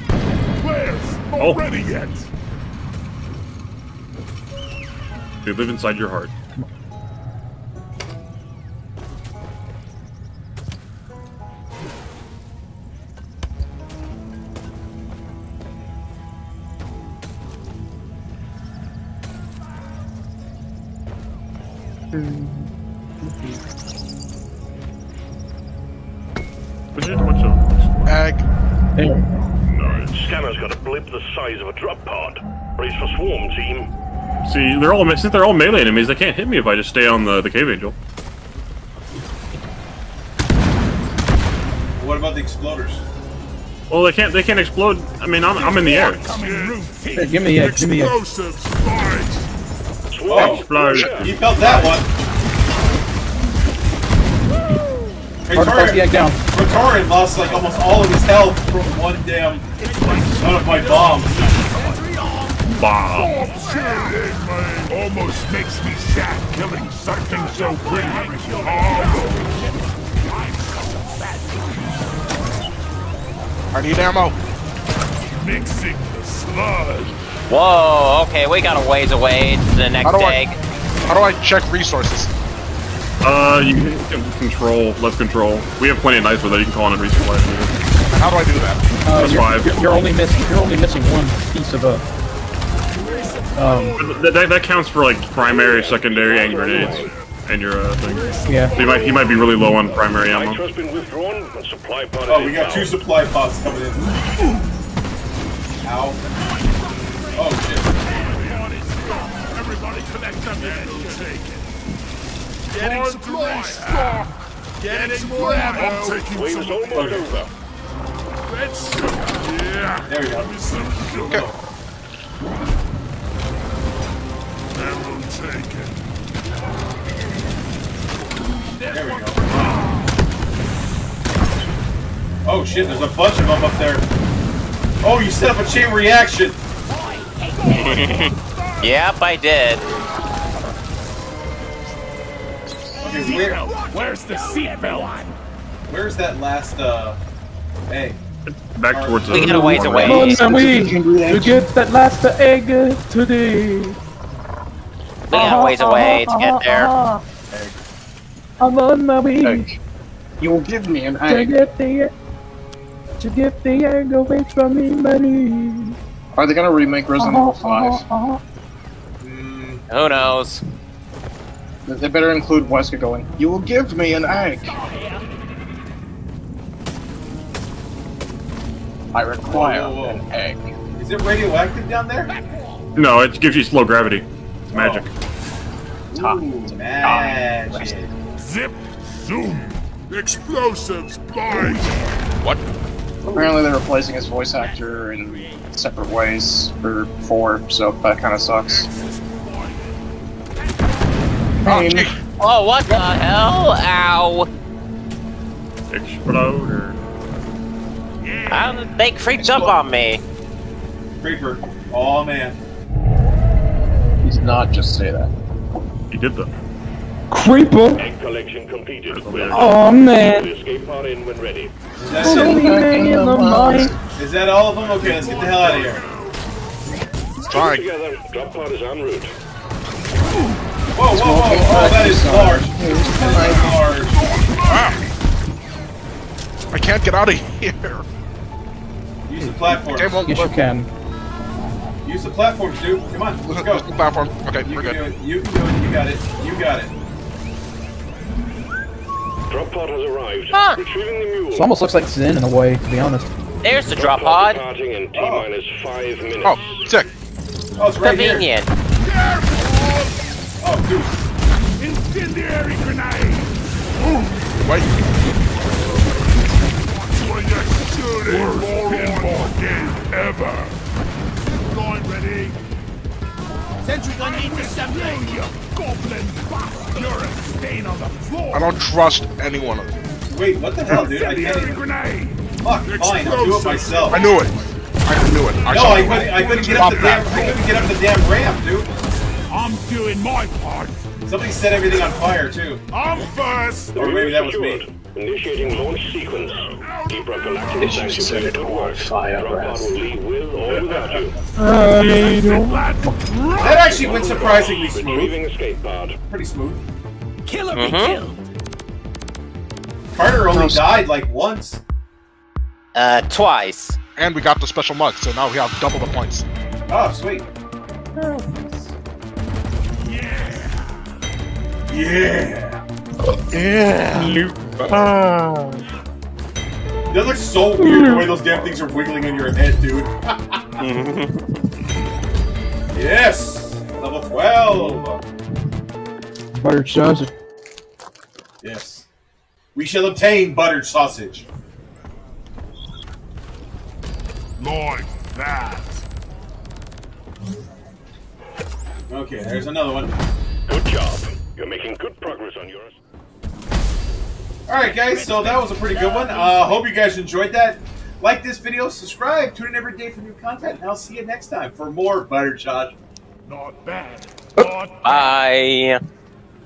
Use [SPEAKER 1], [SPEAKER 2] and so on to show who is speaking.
[SPEAKER 1] Players, not
[SPEAKER 2] Oh.
[SPEAKER 1] yet.
[SPEAKER 2] They live inside your heart. But you bunch of
[SPEAKER 3] Egg.
[SPEAKER 4] There.
[SPEAKER 2] nice.
[SPEAKER 5] Scanner's got a blip the size of a drop pod. Brace for swarm, team.
[SPEAKER 2] See, they're all since they're all melee enemies. They can't hit me if I just stay on the the cave angel.
[SPEAKER 6] What about the exploders?
[SPEAKER 2] Well, they can't they can't explode. I mean, I'm I'm in the air.
[SPEAKER 1] Coming
[SPEAKER 4] give me the egg. Give me the egg.
[SPEAKER 1] Explosive spikes.
[SPEAKER 5] Swarm.
[SPEAKER 2] Explode.
[SPEAKER 5] Yeah.
[SPEAKER 6] You felt that one.
[SPEAKER 4] Hard to place the egg down.
[SPEAKER 6] Ratoran lost like almost all of his health from one damn one of my bombs.
[SPEAKER 2] Bomb.
[SPEAKER 1] Almost makes me sad killing something so pretty.
[SPEAKER 3] I need ammo.
[SPEAKER 1] Mixing the sludge.
[SPEAKER 7] Whoa, okay, we got a ways away to the next
[SPEAKER 3] How do I-
[SPEAKER 7] egg.
[SPEAKER 3] How do I check resources?
[SPEAKER 2] Uh, you can control, left control. We have plenty of knives with it. You can call on and resupply if
[SPEAKER 3] how do I do that?
[SPEAKER 4] Uh,
[SPEAKER 2] That's
[SPEAKER 4] you're,
[SPEAKER 2] five.
[SPEAKER 4] You're, you're only missing. You're only missing one piece of a. Um.
[SPEAKER 2] That, that, that counts for like primary, secondary, and grenades. And your uh, thing.
[SPEAKER 4] Yeah.
[SPEAKER 2] So you might, you might be really low on primary ammo.
[SPEAKER 5] Nitro's been withdrawn and supply pod
[SPEAKER 6] Oh, we got two supply pods coming in. Ow. Oh shit.
[SPEAKER 1] Everybody collect take it. Getting supply stock. Getting more ammo. I'm taking
[SPEAKER 5] Wave's
[SPEAKER 1] some
[SPEAKER 5] almost
[SPEAKER 1] money.
[SPEAKER 5] over.
[SPEAKER 1] Red sugar. Yeah.
[SPEAKER 6] There we go.
[SPEAKER 1] Give me some sugar. Ammo taken.
[SPEAKER 6] There we go. Oh shit, there's a bunch of them up there. Oh, you set up a chain reaction.
[SPEAKER 7] Yep, I did.
[SPEAKER 6] Okay, where,
[SPEAKER 1] Where's the seatbelt?
[SPEAKER 6] where's that last uh hey?
[SPEAKER 2] Back towards the.
[SPEAKER 7] We got a ways away.
[SPEAKER 4] Come on, now, we
[SPEAKER 8] Chicken reaction.
[SPEAKER 4] to get that last egg today.
[SPEAKER 7] We got a ways away to uh-huh, get there. Uh-huh.
[SPEAKER 4] I'm on my way
[SPEAKER 8] Egg. You will give me an egg.
[SPEAKER 4] to
[SPEAKER 8] egg.
[SPEAKER 4] get the to get the egg away from me, buddy.
[SPEAKER 8] Are they gonna remake Resident uh-huh, Evil 5?
[SPEAKER 6] Mm,
[SPEAKER 7] Who knows?
[SPEAKER 8] They better include Wesker going, You will give me an egg. I require
[SPEAKER 6] Whoa, whoa, whoa.
[SPEAKER 8] an egg.
[SPEAKER 6] is it radioactive down there?
[SPEAKER 2] No, it gives you slow gravity. It's oh. magic.
[SPEAKER 8] Top.
[SPEAKER 6] Ooh, magic.
[SPEAKER 1] Zip. Zoom. Explosives. Blind.
[SPEAKER 3] What?
[SPEAKER 8] Apparently they're replacing his voice actor in separate ways for 4, so that kind of sucks.
[SPEAKER 3] Oh,
[SPEAKER 8] Pain.
[SPEAKER 3] gee.
[SPEAKER 7] Oh, what the hell? Ow!
[SPEAKER 2] Exploder.
[SPEAKER 7] How did they creeped up on me?
[SPEAKER 6] Creeper. Oh man.
[SPEAKER 8] He did not just say that.
[SPEAKER 2] He did though.
[SPEAKER 4] Creeper.
[SPEAKER 5] Egg collection completed.
[SPEAKER 4] Oh man.
[SPEAKER 5] escape pod in when ready.
[SPEAKER 6] Is that,
[SPEAKER 4] Only
[SPEAKER 6] it?
[SPEAKER 4] man in the mind.
[SPEAKER 6] Is that all of them? Okay, let's get the hell out of here.
[SPEAKER 3] Fine.
[SPEAKER 5] Together, drop pod is en route.
[SPEAKER 6] Whoa, whoa, whoa! Oh, that is large. That is large.
[SPEAKER 3] I can't get out of here.
[SPEAKER 6] Use the platform.
[SPEAKER 3] Okay, well,
[SPEAKER 4] Yes, you can.
[SPEAKER 6] Use the platforms, dude. Come on, let's go.
[SPEAKER 3] Platform. Okay,
[SPEAKER 6] You
[SPEAKER 3] we're
[SPEAKER 6] can do
[SPEAKER 3] good.
[SPEAKER 6] it. You can do it. You got it. You got it.
[SPEAKER 5] Drop pod has arrived.
[SPEAKER 7] Ah.
[SPEAKER 5] Retrieving the mule.
[SPEAKER 4] It almost looks like Zen in a way, to be honest.
[SPEAKER 7] There's the drop
[SPEAKER 5] pod
[SPEAKER 7] pod.
[SPEAKER 5] in T
[SPEAKER 6] Oh.
[SPEAKER 5] minus five minutes.
[SPEAKER 3] Oh, sick.
[SPEAKER 6] Oh, it's right here.
[SPEAKER 7] Convenient.
[SPEAKER 6] Oh, dude.
[SPEAKER 1] Incendiary grenade.
[SPEAKER 3] Wait.
[SPEAKER 1] When you're shooting more pinball game ever. Line ready.
[SPEAKER 9] Sentry gun needs assembly.
[SPEAKER 1] You goblin bastard. You're a stain on the floor.
[SPEAKER 3] I don't trust any one of them.
[SPEAKER 6] Wait, what the hell, dude? I can't
[SPEAKER 1] Incendiary
[SPEAKER 6] even.
[SPEAKER 1] grenade.
[SPEAKER 6] Fuck, fine. I'll do it myself.
[SPEAKER 3] I knew it. I knew it. I
[SPEAKER 6] No, I couldn't. I couldn't get up the
[SPEAKER 3] that.
[SPEAKER 6] damn. I couldn't get up the damn ramp, dude.
[SPEAKER 1] I'm doing my part.
[SPEAKER 6] Somebody set everything on fire too.
[SPEAKER 1] I'm first.
[SPEAKER 6] Or maybe that was me.
[SPEAKER 5] Initiating launch sequence. Deeper galactic
[SPEAKER 8] They should set
[SPEAKER 5] for
[SPEAKER 8] it
[SPEAKER 5] your
[SPEAKER 8] on
[SPEAKER 5] work.
[SPEAKER 8] fire,
[SPEAKER 5] Drop will leave with or without you.
[SPEAKER 6] That actually went surprisingly smooth.
[SPEAKER 5] Escape pod.
[SPEAKER 6] Pretty smooth.
[SPEAKER 9] Killer be
[SPEAKER 7] Mhm.
[SPEAKER 9] killed.
[SPEAKER 6] Carter only died like once.
[SPEAKER 7] Uh, twice.
[SPEAKER 3] And we got the special mug, so now we have double the points.
[SPEAKER 6] Oh, sweet. Yeah. Yeah. That looks so weird the way those damn things are wiggling in your head, dude. yes! Level 12!
[SPEAKER 4] Buttered sausage.
[SPEAKER 6] Yes. We shall obtain buttered sausage.
[SPEAKER 1] Like that.
[SPEAKER 6] Okay, there's another one.
[SPEAKER 5] Good job. You're making good progress on yours.
[SPEAKER 6] Alright guys, so that was a pretty good one. Uh, hope you guys enjoyed that. Like this video, subscribe, tune in every day for new content, and I'll see you next time for more Butter Josh.
[SPEAKER 1] Not bad. Not
[SPEAKER 7] Bye.